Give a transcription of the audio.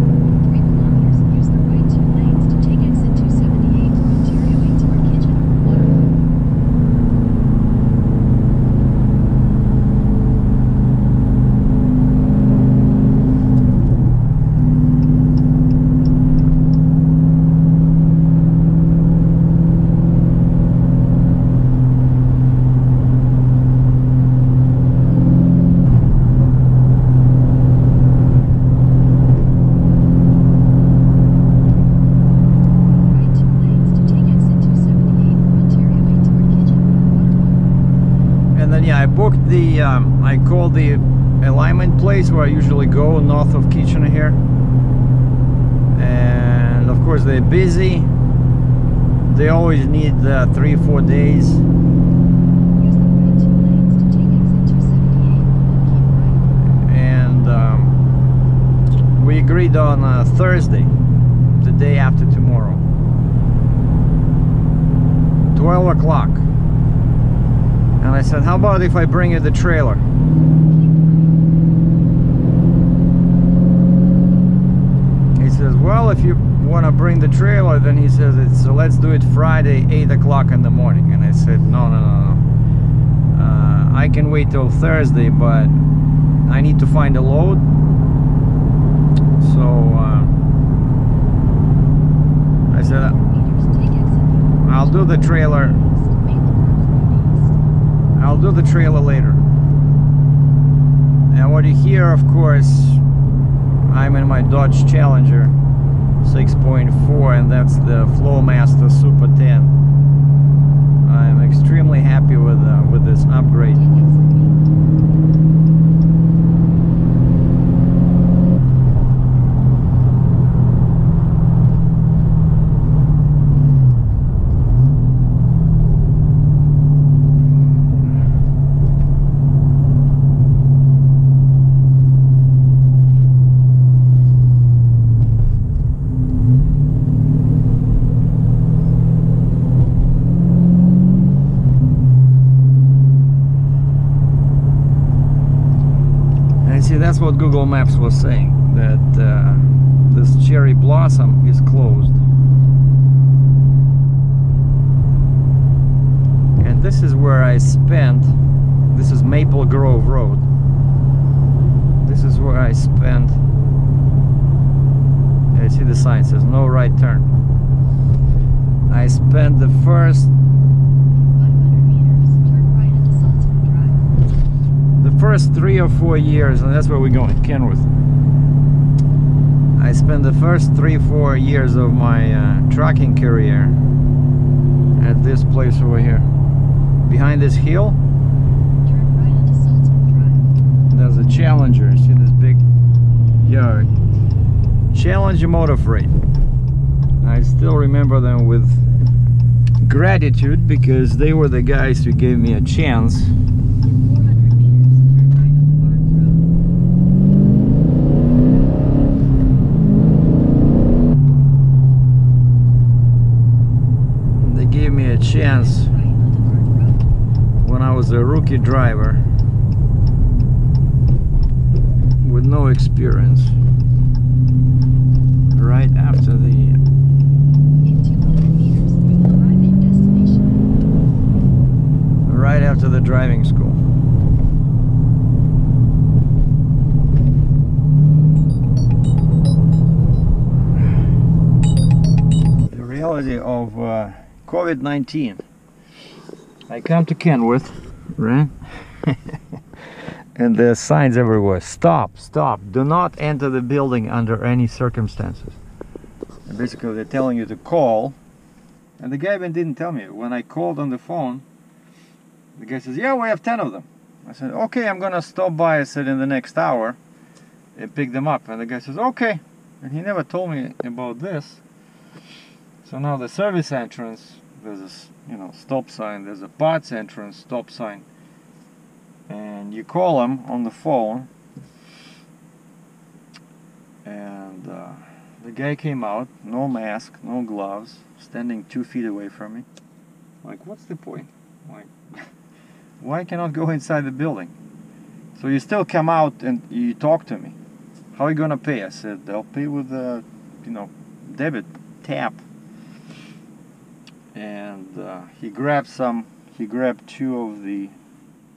Yeah, I booked the um, I called the alignment place where I usually go north of Kitchener here. And of course they're busy. They always need uh, three four days. Use the right two lanes to take exit 278, then keep right. And um, we agreed on uh, Thursday, the day after tomorrow, 12 o'clock. And I said, how about if I bring you the trailer? He says, well, if you want to bring the trailer, then he says, it's, so let's do it Friday, 8 o'clock in the morning. And I said, no, no, no, no. Uh, I can wait till Thursday, but I need to find a load. So uh, I said, I'll do the trailer. east, Maple Grove Road I'll do the trailer later. And what you hear, of course, I'm in my Dodge Challenger 6.4, and that's the Flowmaster Super 10. I'm extremely happy with uh, with this upgrade. That's what Google Maps was saying that uh, this cherry blossom is closed. And this is where I spent. This is Maple Grove Road. This is where I spent. I see the sign says no right turn. I spent the first 500 meters, turn right into Salzburg Drive. the first three or four years, and that's where we're going, Kenworth. I spent the first three, four years of my uh, trucking career at this place over here. Behind this hill, right there's a Challenger. See this big yard? Challenger Motor Freight. I still remember them with gratitude because they were the guys who gave me a chance In 400 meters, turn right onto Barnes Road. They gave me a chance when I was a rookie driver with no experience. Right after the In 200 meters, you will arrive at your destination. right after the driving school. The reality of uh, COVID 19. I come to Kenworth, right? and there's signs everywhere stop, stop, do not enter the building under any circumstances. And basically, they're telling you to call. And the guy even didn't tell me. When I called on the phone, the guy says, Yeah, we have 10 of them. I said, Okay, I'm going to stop by, I said, in the next hour and pick them up. And the guy says, Okay. And he never told me about this. So now the service entrance, there's a s- you know stop sign. There's a parts entrance stop sign, and you call them on the phone, and uh, the guy came out, no mask, no gloves, standing two feet away from me. Like, what's the point? Like, why cannot go inside the building? So you still come out and you talk to me. How are you gonna pay? I said I'll pay with a, you know, debit tap. And uh, he grabbed some. He grabbed two of the